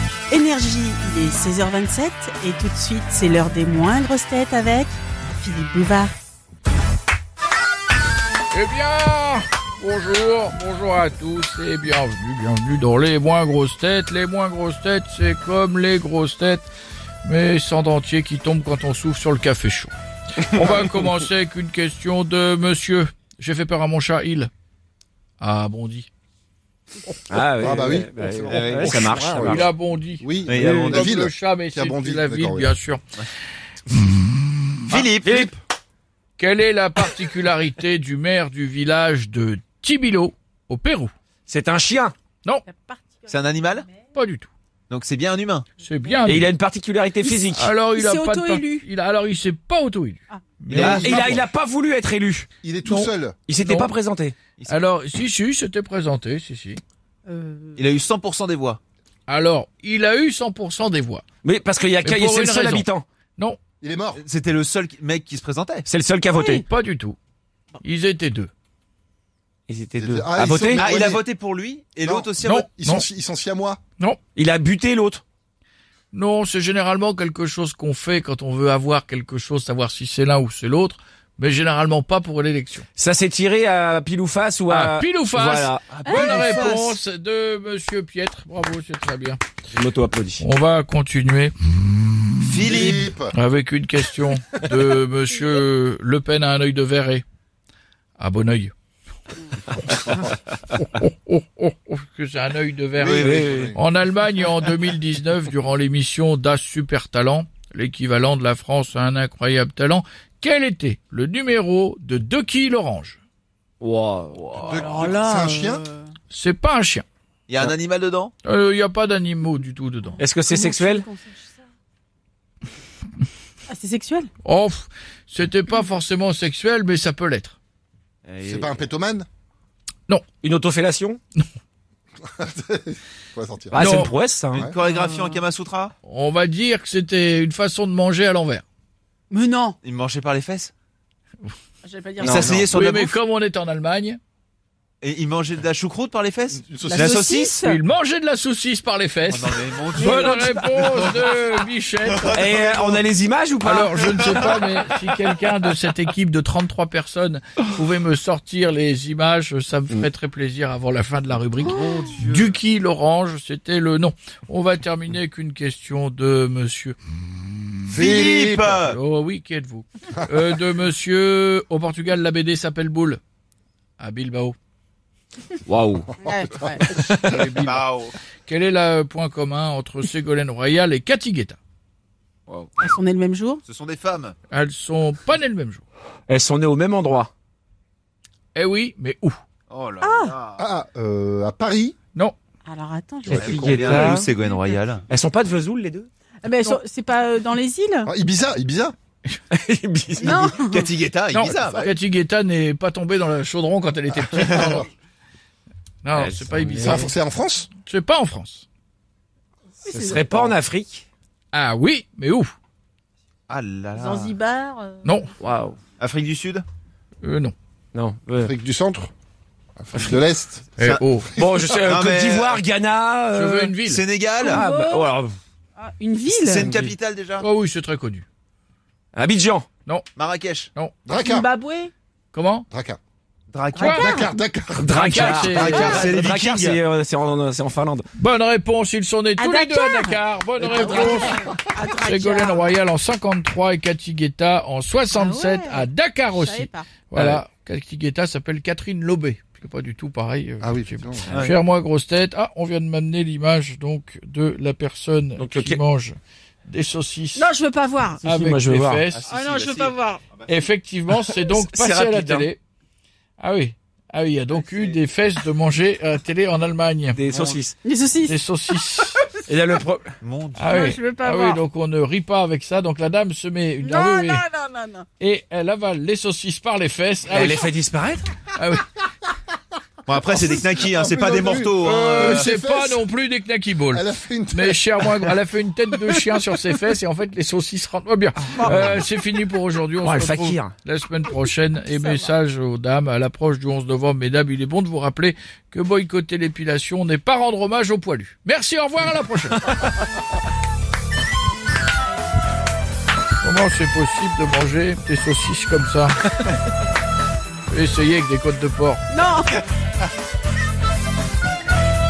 Énergie, il est 16h27 et tout de suite c'est l'heure des moins grosses têtes avec Philippe Bouvard. Eh bien, bonjour, bonjour à tous et bienvenue, bienvenue dans les moins grosses têtes. Les moins grosses têtes, c'est comme les grosses têtes, mais sans dentier qui tombe quand on souffle sur le café chaud. On va commencer avec une question de monsieur. J'ai fait peur à mon chat, il a bondi. Ah, Ah, bah oui. ouais, C'est bon. ouais, ouais, ça marche, ça Ah, marche. Il a bondi. Oui, Oui, il a bondi. la Comme ville. le chat, mais qui a c'est bondi, la ville, d'accord, oui. bien sûr. Ah. Philippe, Philippe. Quelle est la particularité du maire du village de Tibilo, au Pérou c'est un chien. C'est un animal Pas du tout. Donc c'est bien un humain. C'est bien. Et il a une particularité physique. Alors Ah, il, Ah, Il a s'est pas de auto-élu. par- Il a alors il s'est pas auto-élu. Ah. Mais- Il a, il il, a, a- il a pas voulu être élu. Il est tout Non. seul. Il s'était Non. pas présenté. alors si si, c'était présenté, si si. Euh, Il a eu 100% des voix. Alors il a eu 100% des voix. Mais parce qu'il y a qu'à- Mais pour c'est le une seul raison. habitant. Non, Il est mort. C'était le seul qui- mec qui se présentait. C'est le seul qui a voté. pas du tout. Ils étaient deux. Ils étaient Ils deux. étaient- ah, à ils voter sont- Ah, il a oui. voté pour lui et Non. l'autre aussi a Non, voté. Ils non, sont, chi- ils sont siamois. Il a buté l'autre. non, c'est généralement quelque chose qu'on fait quand on veut avoir quelque chose, savoir si c'est l'un ou c'est l'autre, mais généralement pas pour l'élection. Ça s'est tiré à pile ou face ou à... Ah, pile ou face. Voilà. Bonne réponse de Monsieur Pietre. Bravo, c'est très bien. Je m'auto-applaudis. On va continuer Philippe. avec une question de Monsieur Le Pen à un œil de verre et à bon œil. oh, oh, oh, oh, oh, que c'est un œil de verre. Oui, oui, oui. En Allemagne, en 2019, durant l'émission Das Super Talent, l'équivalent de la France à un incroyable talent, quel était le numéro de Ducky l'orange De- alors de- là, c'est un chien euh, C'est pas un chien. Euh, Il y a un animal dedans Il n'y a pas d'animaux du tout dedans. Est-ce que c'est comment sexuel tu veux qu'on sache ça Ah, c'est sexuel Oh, pff, c'était pas forcément sexuel, mais ça peut l'être. C'est pas un pétomane Une autofellation Faut la sortir. Ah, c'est Non. une prouesse, ça. hein. Une chorégraphie en Kama Sutra On va dire que c'était une façon de manger à l'envers. Mais non Il me mangeait par les fesses J'allais pas dire Il ça. s'asseyait sur Oui, la mais bouffe comme on est en Allemagne, et il mangeait de la choucroute par les fesses Une La, saucisse. saucisse, il mangeait de la saucisse par les Oh fesses. non, mais mon Dieu. Bonne réponse de Bichette. Et euh, on a les images ou pas Alors, je ne sais pas, mais si quelqu'un de cette équipe de 33 personnes pouvait me sortir les images, ça me ferait très plaisir avant la fin de la rubrique. Oh, Duki l'orange, c'était le nom. On va terminer avec une question de monsieur. Philippe Oh oui, qui êtes-vous Euh, De monsieur, au Portugal, la BD s'appelle Boule. À Bilbao. Waouh. Ouais, ouais. Wow. Quel est le point commun entre Ségolène Royal et Cathy Guetta Elles sont nées le même jour Ce sont des femmes. Elles sont pas nées le même jour. Elles sont nées au même endroit. Eh oui, mais où Oh là là. Ah, euh, à Paris. Non, Alors attends, je... Ouais. Elle Guetta. convient où, Ségolène Royal Elles sont pas de Vesoul, les deux Ah, mais elles sont- c'est pas euh, dans les îles Ah, Ibiza, Ibiza. Non Cathy Guetta, non. Ibiza. bah. Cathy Guetta n'est pas tombée dans le chaudron quand elle était petite. pardon. Non, Elles c'est sont pas C'est Ibiza. en- C'est en France C'est pas en France. Ce serait pas en Afrique. Ah oui, mais où Ah là là. Zanzibar euh, Non, Waouh. Afrique du Sud euh, non. Non. euh, Afrique du Centre Afrique de l'Est Eh, oh, Bon, je sais, euh, Non, Côte mais- d'Ivoire, Ghana. je euh, veux une ville. Sénégal Ah, bah, oh, alors, ah, Une ville C'est une capitale déjà Oh oui, c'est très connu. Abidjan. Marrakech. Draca. Zimbabwe Comment Draca. Drakkar. Quoi Dakar, Dakar. Drakkar. c'est- Drakkar, Ah, c'est les Drakkar, Vikings. c'est euh, c'est en, c'est en Finlande. Bonne réponse, ils sont nés À tous les deux à Dakar. Dakar. Bonne Ah, réponse. à Drakkar. Ségolène Royal en 53 et Cathy Guetta en 67 Ah ouais. à Dakar Je savais aussi. pas. Voilà, Cathy Guetta s'appelle Catherine Lobé. C'est pas du tout pareil. euh, Ah oui, effectivement. effectivement. Ouais. Cher moi, grosse tête. Ah, on vient de m'amener l'image donc de la personne Donc, qui ok. mange des saucisses Non, je veux pas voir si, avec moi, je veux les voir. fesses. Ah, si, bah, si. voir Effectivement, c'est donc C'est passé à la rapide, hein. télé. Ah oui. Ah oui, il y a donc Ouais, eu c'est- des fesses de manger à la télé en Allemagne. Des saucisses. Les saucisses Des saucisses. Et là, le pro- Mon Dieu. Ah Non, oui. je veux pas Ah oui, voir. donc on ne rit pas avec ça. Donc la dame se met une ah Non, oui, oui. non, non, non, non. Eh, et elle avale les saucisses par les fesses. Ah Elle oui. les fait disparaître Ah oui. Bon, après, c'est des knackis, hein, c'est pas des mortaux. hein. Euh, Euh, c'est ses pas fesses. non plus des knacky balls. Elle a fait une Mais cher moins, elle a fait une tête de chien sur ses fesses et en fait les saucisses rentrent pas bien. Euh, c'est fini pour aujourd'hui. On Oh, le se retrouve fakir. la semaine prochaine. Et message aux dames à l'approche du 11 novembre, mesdames, il est bon de vous rappeler que boycotter l'épilation n'est pas rendre hommage aux poilus. Merci, au revoir, à la prochaine. Comment c'est possible de manger des saucisses comme ça Essayez avec des côtes de porc. Non